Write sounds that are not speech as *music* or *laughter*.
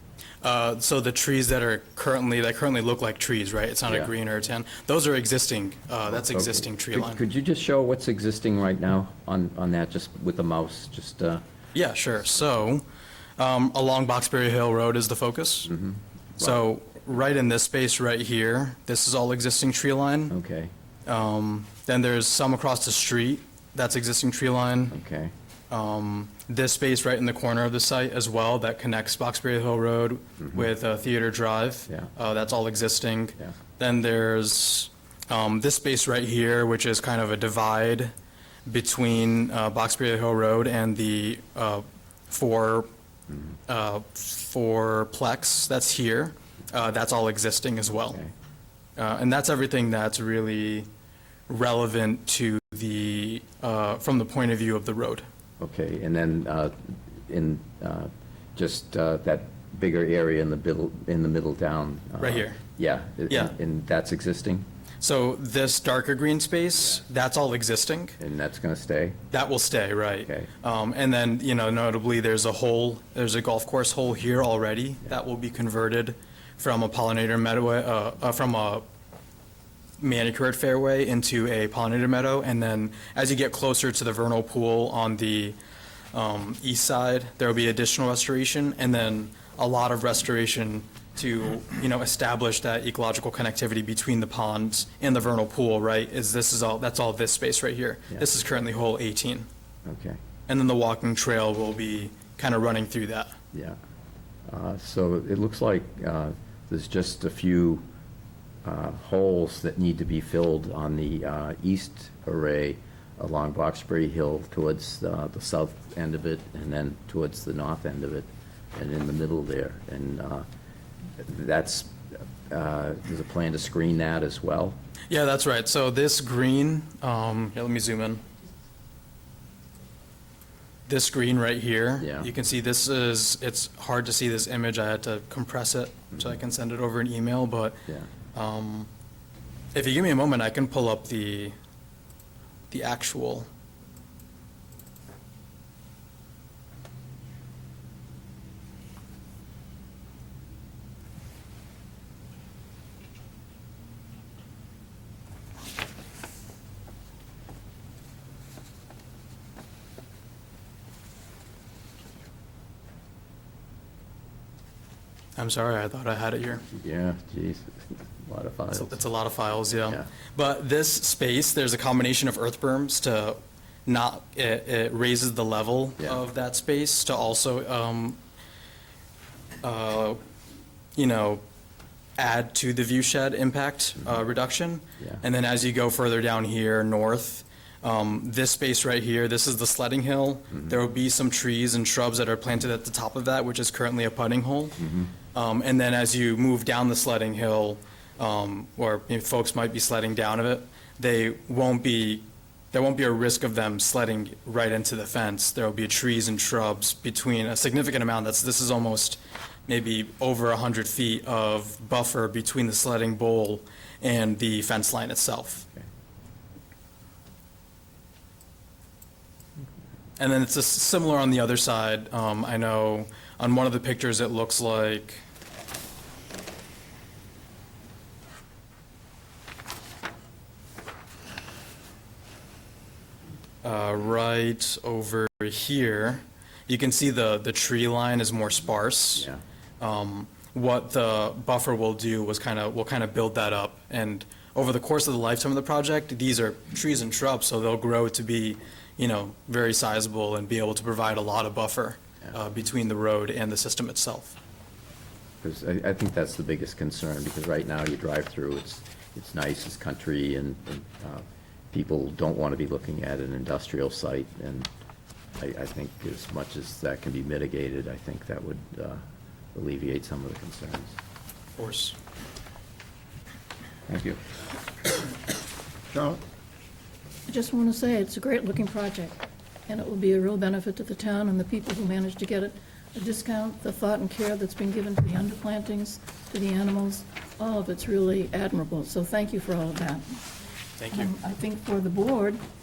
Uh, So the trees that are currently, that currently look like trees, right? It's not a Yeah. green or a tan. Those are existing, uh, that's existing Okay. tree Could- line. Could you just show what's existing right now on, on that, just with the mouse, just, uh, Yeah, sure. So um, along Boxbury Hill Road is the focus. Mm-hmm. So right in this space right here, this is all existing tree line. okay, Um, Then there's some across the street, that's existing tree line. okay, Um, This space right in the corner of the site as well, that connects Boxbury Hill Road with uh, Theater Drive. Mm-hmm. Yeah. uh, That's all existing. Yeah. Then there's um, this space right here, which is kind of a divide between uh, Boxbury Hill Road and the uh, four, Mm-hmm. uh, fourplex that's here. Uh, That's all existing as well. okay. Uh, And that's everything that's really relevant to the, uh, from the point of view of the road. Okay, and then uh, in, uh, just uh, that bigger area in the middle, in the middle down. uh, Right here. Yeah. and- Yeah. And that's existing, So this darker green space, that's all existing. and that's going to stay? That will stay, right. Okay. Um, And then, you know, notably, there's a hole, there's a golf course hole here already that will be converted from a pollinator meadow, uh, uh, from a manicured fairway into a pollinator meadow. And then as you get closer to the vernal pool on the um, east side, there will be additional restoration and then a lot of restoration to, you know, establish that ecological connectivity between the ponds and the vernal pool, right? Is this is all, that's all this space right here. Yeah. This is currently hole 18. Okay, And then the walking trail will be kind of running through that. yeah. Uh, So it looks like uh, there's just a few uh, holes that need to be filled on the uh, east array along Boxbury Hill towards uh, the south end of it, and then towards the north end of it, and in the middle there. And uh, that's, uh, there's a plan to screen that as well? Yeah, that's right. So this green, um, here, let me zoom in. This green right here. Yeah. You can see this is, it's hard to see this image. I had to compress it so I can send it over an email, but Yeah. um, if you give me a moment, I can pull up the, the actual. I'm sorry, I thought I had it here. Yeah, geez, *laughs* a lot of It's files. it's a lot of files, Yeah. yeah. But this space, there's a combination of earth berms to not, it, it raises the level Yeah. of that space to also, um, uh, you know, add to the view shed impact, uh, reduction. Yeah. And then as you go further down here, north, um, this space right here, this is the sledding hill. There will be some trees and shrubs that are planted at the top of that, which is currently a putting hole. Um, and then as you move down the sledding hill, um, or you know, folks might be sledding down of it, they won't be, there won't be a risk of them sledding right into the fence. There will be trees and shrubs between a significant amount. That's, this is almost maybe over 100 feet of buffer between the sledding bowl and the fence line itself. Okay. And then it's a s- similar on the other side. Um, I know on one of the pictures, it looks like, uh, right over here, you can see the, the tree line is more sparse. Yeah. Um, What the buffer will do was kind of, will kind of build that up. And over the course of the lifetime of the project, these are trees and shrubs, so they'll grow to be, you know, very sizable and be able to provide a lot of buffer Yeah. uh, between the road and the system itself. Because I, I think that's the biggest concern, because right now you drive through, it's, it's nice, it's country, and, and, uh, people don't want to be looking at an industrial site, and I, I think as much as that can be mitigated, I think that would uh, alleviate some of the concerns. Of course. Thank you. Charlotte? I just want to say, it's a great-looking project, and it will be a real benefit to the town and the people who manage to get it. A discount, the thought and care that's been given to the underplantings, to the animals, all of it's really admirable, so thank you for all of that. Thank you. Um, I think for the board,